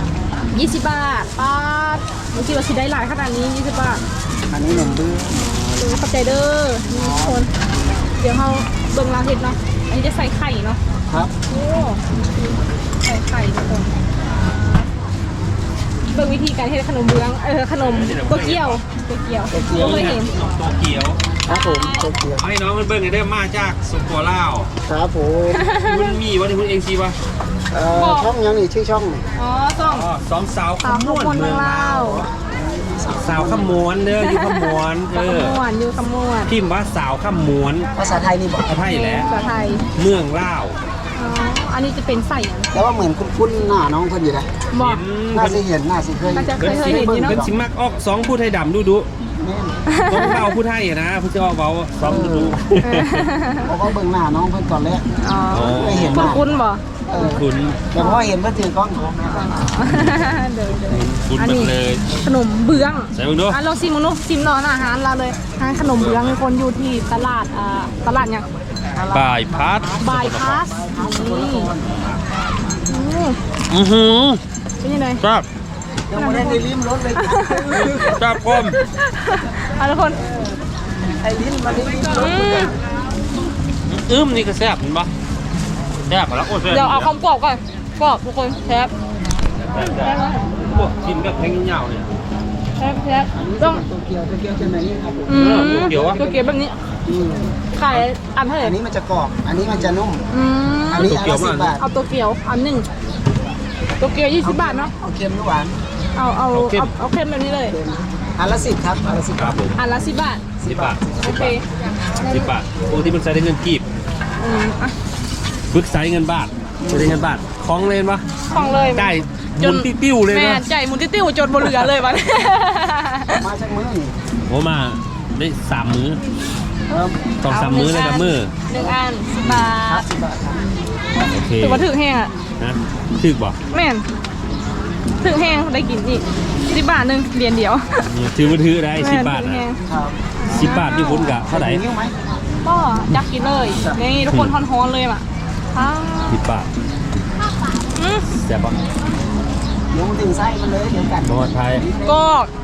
ยี่สิบบาทป้าดบางทีว่าสิได้หลายขนาดนี้ยี่สิบบาท อันนี้หนมบื้อดูเข้าใจเด้อนี่ทุกคน เดี๋ยวเราเบิ่งราวเห็ดเนาะ อันนี้จะใส่ไข่เนาะ ครับ โอ้ใส่ไข่ทุกคนเบิ่งวิธีการเฮ็ดขนมเบื้อง เออขนมโตเกียวโตเกียวไม่เคยเห็นโตเกียว ครับผมโตเกียวให้น้องมันเบิ้งได้มาจากสุโขลาวครับผมคุณมีวะนี่คุณเองสิวะเอ่อช่องยังนี่ชื่อช่องนี่อ๋อส่องอ๋อสองสาวสาวขขมวมวนนเมืเมือองงลาลาววสาวขมวนเด้ออยู่ขมวนเอสาวขอมวนอยู่ขมวนพิมพ์ว่าสาวขมวนภาษาไทยนี่บอกไทยแหละภาษาไทยเมืองลาวอ๋ออันนี้จะเป็นใส่หยังแต่ว่าเหมือนคุ้นๆหน้าน้องเพิ่นอยู่นะบอก น่าสิเห็นน่าสิเคยน่าจะเคเพิ่ยนเคสิยเห็นอยู่เนาะเพิ่นสิมักออกสองผู้ไทยดำดูดู แม่นต้องเบาผู้ไทยอะนะเพิ่นจะออกเบาสองดูดูเพราะว่าเบิ่งหน้าน้องเพิ่นตอนแรกอ๋อเคยเห็นคุณมากคุณบ่เออคุณแต่พอเห็นเพิ่นถือกล้องโทรมาเดินเดินคุณอันมันนี้เลยขนมเบื้องใส่มึงดูอะลองชิมมึงดูชิมหน่อยนะอาหารเราเลยอาหารขนมเบื้องคนอยู่ที่ตลาดอ่าตลาดเนี่ยงบ่ายพัดบายพาสนี่อืมอือหือเป็นยังไงครับ ยังไม่ได้ในลิ้มรถเลยครับผมอะทุกคนไอ้ลิ้นมาลิ้นลิ้มรถอืมอึ้มนี่ก็แซ่บเห็นปะแซ่บแล้วโอ้แซ่บเดี๋ยวเอาคำกรอบก่อนกรอบทุกคนแซ่บพวกกินแบบแห้งเหงาเนี่ยแซ่บแซ่บต้องโตเกียวโตเกียวเป็นแบบนี้ครับผมอืมเออตัวเกียววะตัวเกียวแบบนี้อืมขายอันเท่าไหร่อันนี้มันจะกรอบ อันนี้มันจะนุ่มอืมอันนี้อันละสิบบาท เอาตัวเกียวอันหนึ่งตัวเกียวยี่สิบบาทเนาะ เอาเค็มหรือหวาน เอาเอาเอาเอาเค็มแบบนี้เลยเค็มอันละสิบครับอันละสิบครับผมอันละสิบบาท สิบบาทโอเคสิบบาทปกติมันใช้ได้เงินกีบอืมอะฝึกใช้เงินบาทใช้ได้เงินบาทคล้องเลนปะของเลยได้หมุนติ้วๆเลยแม่นะใจหมุนติ้วๆจนบนเหลือเลยวัน มาจากมื้อนี่ผมมาได้สามมื้อเออสองสามมื้อเลยกับมือหนึ่งอันสิบบาครับทสิบบาทครับโอเคถือว่าถึงแห้งอะนะถึกบ่แม่น ถึงแห้งได้กินอีกสิบบาทหนึ่งเหรียญเดียวถือมาถือได้สิแม่บนบาทถึงนะแห้งครับสิบบาทที่คุณกะเท่าไหร่นิ้วไหมก็จักกินเลยนี่ทุกคนฮอนๆเลยอะอ้าวสิบบาทอืมแซ่บปะเดี๋ยวมันถึงไส้มันเลยเดี๋ยวกันบางไทยก็